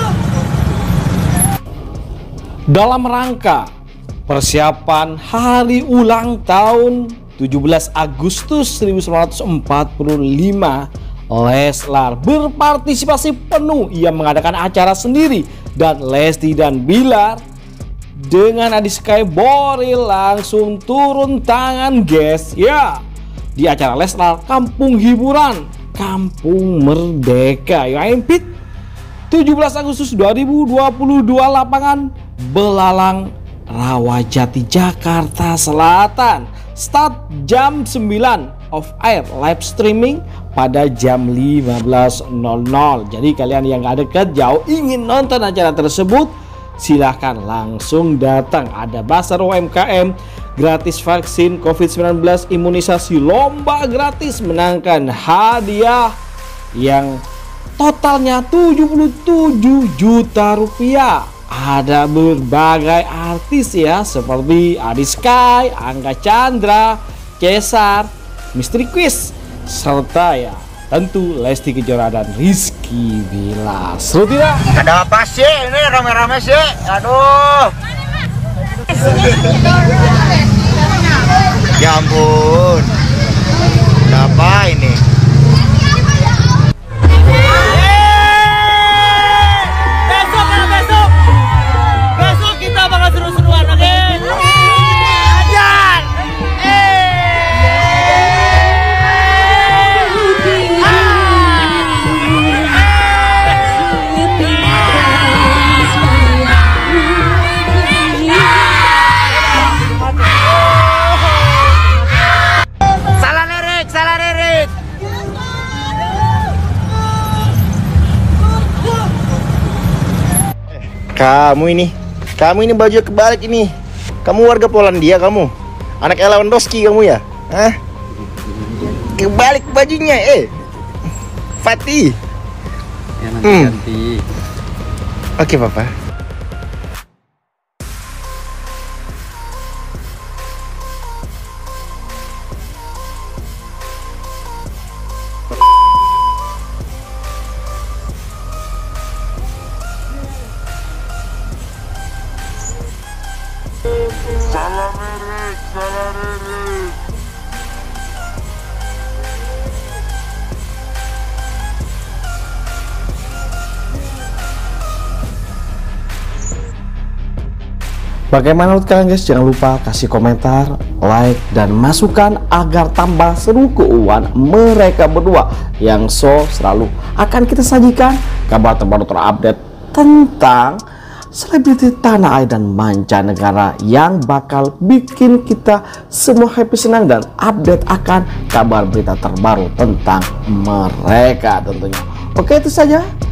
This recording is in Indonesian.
Dalam rangka persiapan hari ulang tahun 17 Agustus 1945 Leslar berpartisipasi penuh. Ia mengadakan acara sendiri dan Lesti dan Bilar dengan Adi Sky Boril langsung turun tangan guys. Ya di acara Leslar Kampung Hiburan Kampung Merdeka. Ya Pit 17 Agustus 2022 lapangan Belalang Rawajati Jakarta Selatan. Start jam 9 of air live streaming pada jam 15.00 jadi kalian yang gak deket jauh ingin nonton acara tersebut silahkan langsung datang. Ada basar UMKM gratis vaksin COVID-19 imunisasi lomba gratis menangkan hadiah yang totalnya 77 juta rupiah ada berbagai artis ya seperti Adi Sky, Angga Chandra, Cesar, Misteri Quiz, serta ya tentu Lesti Kejora dan Rizky Bilar. Seru tidak? Ada apa sih ini rame-rame sih? Aduh. Ya ampun. Ada Kamu ini, kamu ini baju kebalik ini. Kamu warga Polandia kamu. Anak Lewandowski kamu ya? Hah? Kebalik bajunya, eh. Fatih. Ya nanti hmm. ganti. Oke, Papa. Bagaimana menurut kalian guys? Jangan lupa kasih komentar, like, dan masukan agar tambah seru keuangan mereka berdua yang so selalu akan kita sajikan kabar terbaru terupdate tentang selebriti tanah air dan mancanegara yang bakal bikin kita semua happy senang dan update akan kabar berita terbaru tentang mereka tentunya. Oke itu saja